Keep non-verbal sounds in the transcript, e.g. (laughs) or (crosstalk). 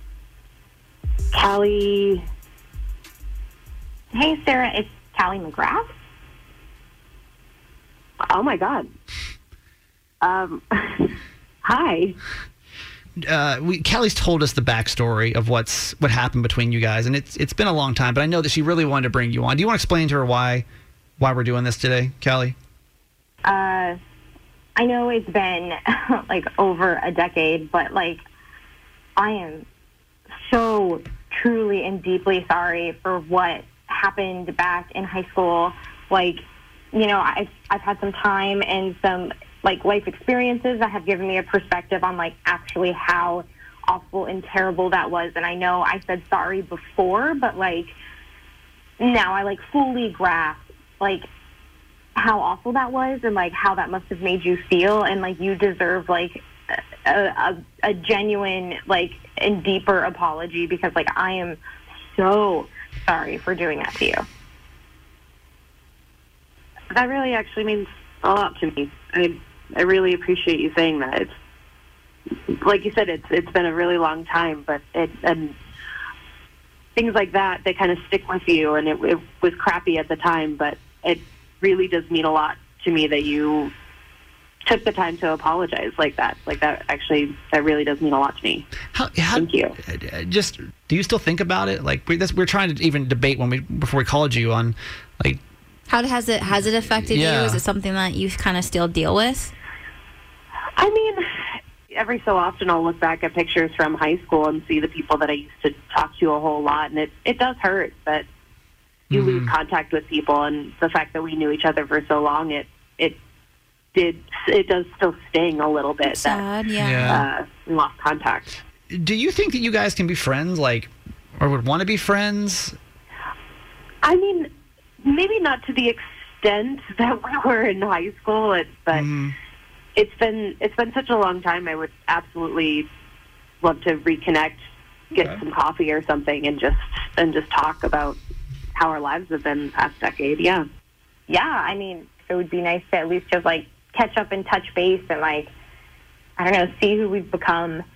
Callie. Hey, Sarah. It's Callie McGrath. Oh my God. Um. (laughs) hi. uh, we Callie's told us the backstory of what's what happened between you guys, and it's it's been a long time. But I know that she really wanted to bring you on. Do you want to explain to her why why we're doing this today, Callie? Uh, I know it's been (laughs) like over a decade, but like, I am so truly and deeply sorry for what happened back in high school. Like, you know, I've I've had some time and some like life experiences that have given me a perspective on like actually how awful and terrible that was. And I know I said sorry before, but like now I like fully grasp like how awful that was and like how that must have made you feel and like you deserve like a, a, genuine like and deeper apology because like I am so sorry for doing that to you. That really actually means a lot to me. I I really appreciate you saying that. It's like you said, it's it's been a really long time, but it and things like that they kind of stick with you. And it, it was crappy at the time, but it really does mean a lot to me that you took the time to apologize like that. Like that actually that really does mean a lot to me. How, how, Thank you. uh, Just do you still think about it? Like we, this, we're trying to even debate when we before we called you on like How has it has it affected Yeah. you? Is it something that you kind of still deal with? I mean, every so often I'll look back at pictures from high school and see the people that I used to talk to a whole lot, and it it does hurt but you lose contact with people, and the fact that we knew each other for so long, it it did it does still sting a little bit Sad, yeah. Yeah. uh, lost contact. do you think that you guys can be friends like or would want to be friends? I mean, maybe not to the extent (laughs) that we were in high school, it, but it's been it's been such a long time. I would absolutely love to reconnect, get Okay. some coffee or something, and just and just talk about how our lives have been the past decade. Yeah. Yeah, I mean, it would be nice to at least just like catch up and touch base and like I don't know, see who we've become.